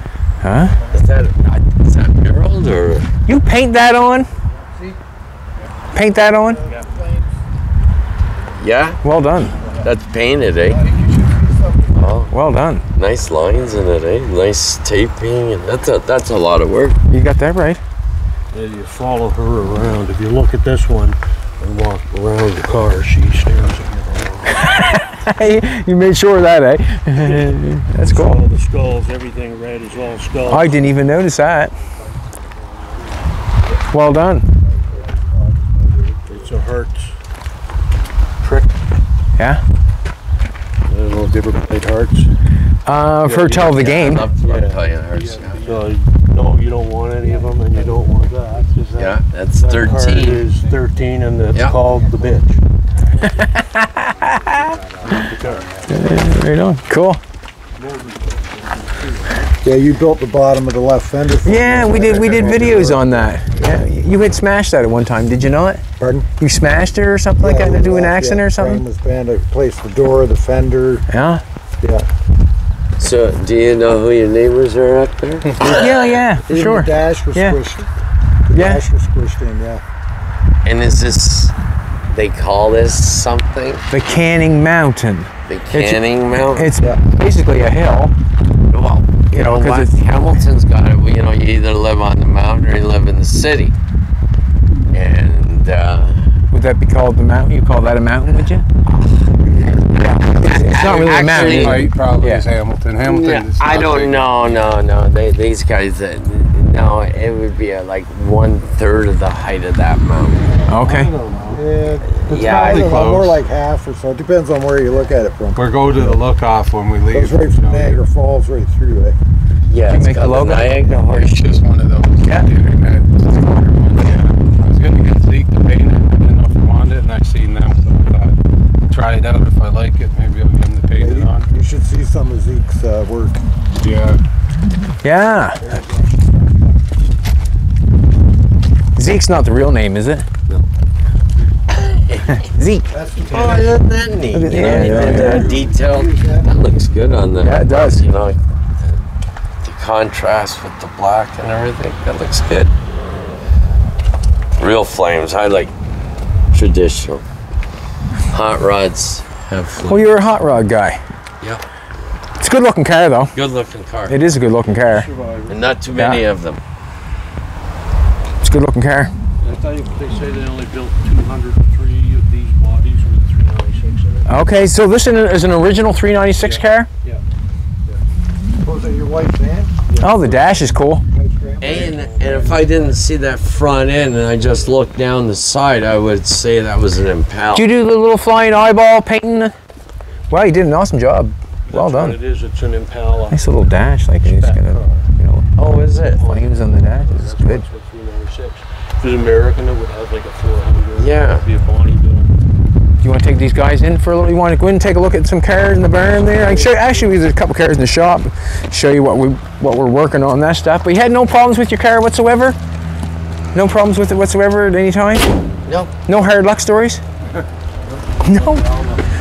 Huh? Is that is that muraled or? You paint that on? See? Paint that on? Yeah, Well done. that's painted, eh? Oh, Well done. nice lines in it, eh? Nice taping, and that's a that's a lot of work. You got that right. If you follow her around, if you look at this one and walk around the car, she stares at you. you made sure of that, eh? That's cool. All the skulls, everything red is all skulls. I didn't even notice that. Well done. It's a Hearts trick. Yeah. I don't know if you ever played Hearts. Uh, I've Yeah, heard tell of the I game. love, love Yeah. playing hearts. Yeah. So, no, you don't want any of them, and you don't want that. 'cause that- Yeah, that's that card 13. is 13, and it's Yeah. called the bitch. Right on. Cool. Yeah, you built the bottom of the left fender. for. Yeah, we did. We did videos on that. Yeah, you had smashed that at one time, did you not? Pardon? You smashed it or something like that to do an Yeah, accident or Frame something? was banned. I replaced the door, the fender. Yeah. Yeah. So, do you know who your neighbors are up there? Yeah, yeah, for Even sure. The dash was Yeah. squished. The Yeah. dash was squished in. Yeah. and is this, they call this something? The Canning Mountain. The Canning Mountain? It's Yeah. basically a hill. Well, you You know, know 'cause what? Hamilton's got it. You know, you either live on the mountain or you live in the city. And uh, Would that be called the mountain? You call that a mountain, would you? It's not really a mountain. Actually- is probably Yeah. is Hamilton. Hamilton. yeah, is I don't big. know. No, no. They, these guys, uh, no, it would be uh like one third of the height of that mountain. Okay. Yeah. It's Yeah, not, I pretty more like half or so. It depends on where you look at it from. We go to the look off when we leave. Goes right from know, Niagara Falls right through it. Yeah, you it's make got the logo? Niagara It's just one of those. Yeah. on. Yeah. I was gonna get Zeke to paint it. I didn't know if he wanted it, and I seen them, so I thought try it out. If I like it, maybe I'll get him to paint Yeah, you, on. you should see some of Zeke's uh, work. Yeah. Yeah. Zeke's not the real name, is it? No. Zeke. Oh, isn't that neat? Look at- yeah, yeah, did yeah. that detail. That looks good on the. Yeah, it does. You know, the contrast with the black and everything. That looks good. Real flames. I like traditional. Hot rods have flames. Well, you're a hot rod guy. Yep. It's a good looking car, though. Good looking car. It is a good looking car. and not too many Yeah. of them. It's a good looking car. I thought you- they say they only built 203 of these bodies with 396 in it. Okay, so this is an original 396 car. Yeah. Was that your white van? Oh, the dash is cool. And, and if I didn't see that front end and I just looked down the side, I would say that was an Impala. Did you do the little flying eyeball painting? Wow, you did an awesome job. Well That's done. It is. It's an Impala. Nice little dash, like he's Fat got a, you know, oh, is it? flames on the dash. It's good. what's with 396. If it was American, it would have like a 400. Yeah. It'd be a Bonnie you want to take these guys in for a little? You want to go in and take a look at some cars in the barn there? I can show. Actually, there's a couple cars in the shop. Show you what we what we're working on that stuff. But you had no problems with your car whatsoever. No problems with it whatsoever at any time. No. No hard luck stories. No.